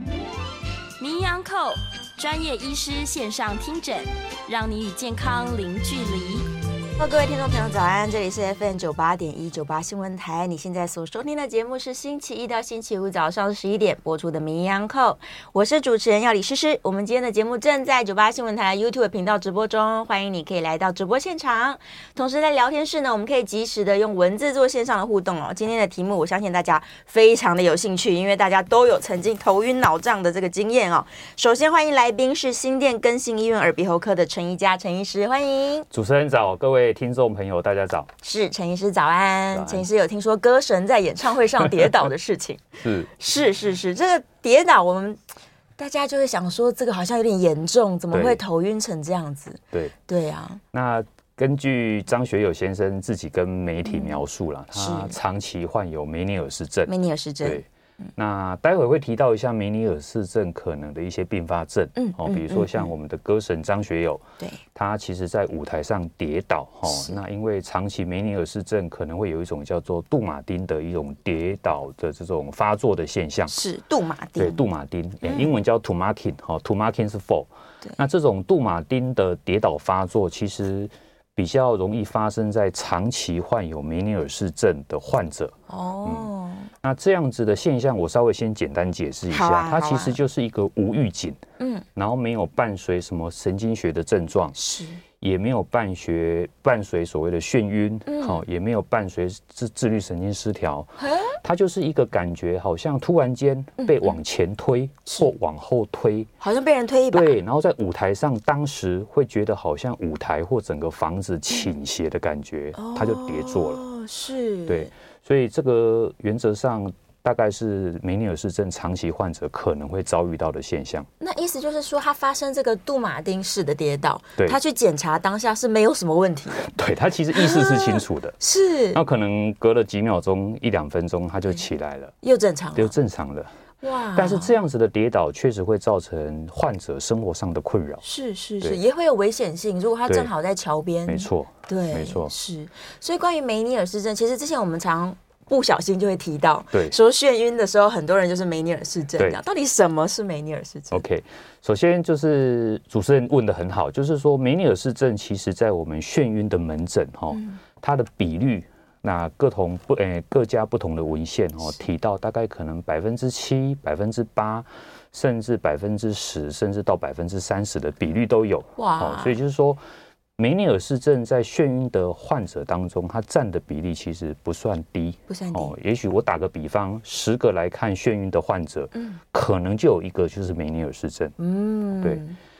名扬扣专业医师线上听诊，让你与健康零距离。各位听众朋友，早安！这里是 FM 九八点一九八新闻台。你现在所收听的节目是星期一到星期五早上十一点播出的《名扬扣》，我是主持人要李诗诗。我们今天的节目正在九八新闻台 YouTube 频道直播中，欢迎你可以来到直播现场。同时在聊天室呢，我们可以及时的用文字做线上的互动哦。今天的题目，我相信大家非常的有兴趣，因为大家都有曾经头晕脑胀的这个经验哦。首先欢迎来宾是新店更新医院耳鼻喉科的陈怡佳陈医师，欢迎。主持人早，各位听众朋友，大家早。是陈医师早安早，安陈医师有听说歌神在演唱会上跌倒的事 情？是是是是，这个跌倒我们大家就会想说，这个好像有点严重，怎么对会头晕成这样子？对。对啊，那根据张学友先生自己跟媒体描述啦，他嗯是长期患有梅尼尔氏症。梅尼尔嗯氏症对，那待会会提到一下梅尼尔氏症可能的一些并发症，嗯哦，嗯比如说像我们的歌神张学友，对他其实在舞台上跌倒，哦，那因为长期梅尼尔氏症可能会有一种叫做杜马丁的一种跌倒的这种发作的现象，是杜马丁，嗯对，杜马丁，也英文叫 t o m a k i n 哈 t o m a k i n 是 for 对。那这种杜马丁的跌倒发作，其实比较容易发生在长期患有梅尼尔氏症的患者。哦，那这样子的现象，我稍微先简单解释一下，好啊它好啊其实就是一个无预警，嗯，然后没有伴随什么神经学的症状，是也没有伴随伴随所谓的眩晕，好、也没有伴随自自律神经失调，它就是一个感觉，好像突然间被往前推、或往后推，好像被人推一把，对，然后在舞台上，当时会觉得好像舞台或整个房子倾斜的感觉，它就跌坐了。哦，是，对，，所以这个原则上大概是梅尼尔氏症长期患者可能会遭遇到的现象。那意思就是说，他发生这个杜马丁式的跌倒，对他去检查当下是没有什么问题的，，对，他其实意识是清楚的是那可能隔了几秒钟、一两分钟，他就起来了，又正常就了，正常了。哇但是这样子的跌倒确实会造成患者生活上的困扰。是是对是，也会有危险性。如果他对正好在桥边，没，错，对，没错是。所以关于梅尼尔氏症，其实之前我们常不小心就会提到，对说眩晕的时候，很多人就是梅尼尔氏症对哦这样。到底什么是梅尼尔氏症？ OK，首先就是主持人问的很好，就是说梅尼尔氏症其实在我们眩晕的门诊哈、哦，它的比率，那各同不诶、各家不同的文献哦提到，大概可能百分之七、百分之八，甚至百分之十，甚至到百分之三十的比率都有。哇哦，所以就是说。梅尼尔氏症在眩晕的患者当中，它占的比例其实不算低，不算低哦。也许我打个比方，十个来看眩晕的患者，嗯，可能就有一个就是梅尼尔氏症。嗯，对，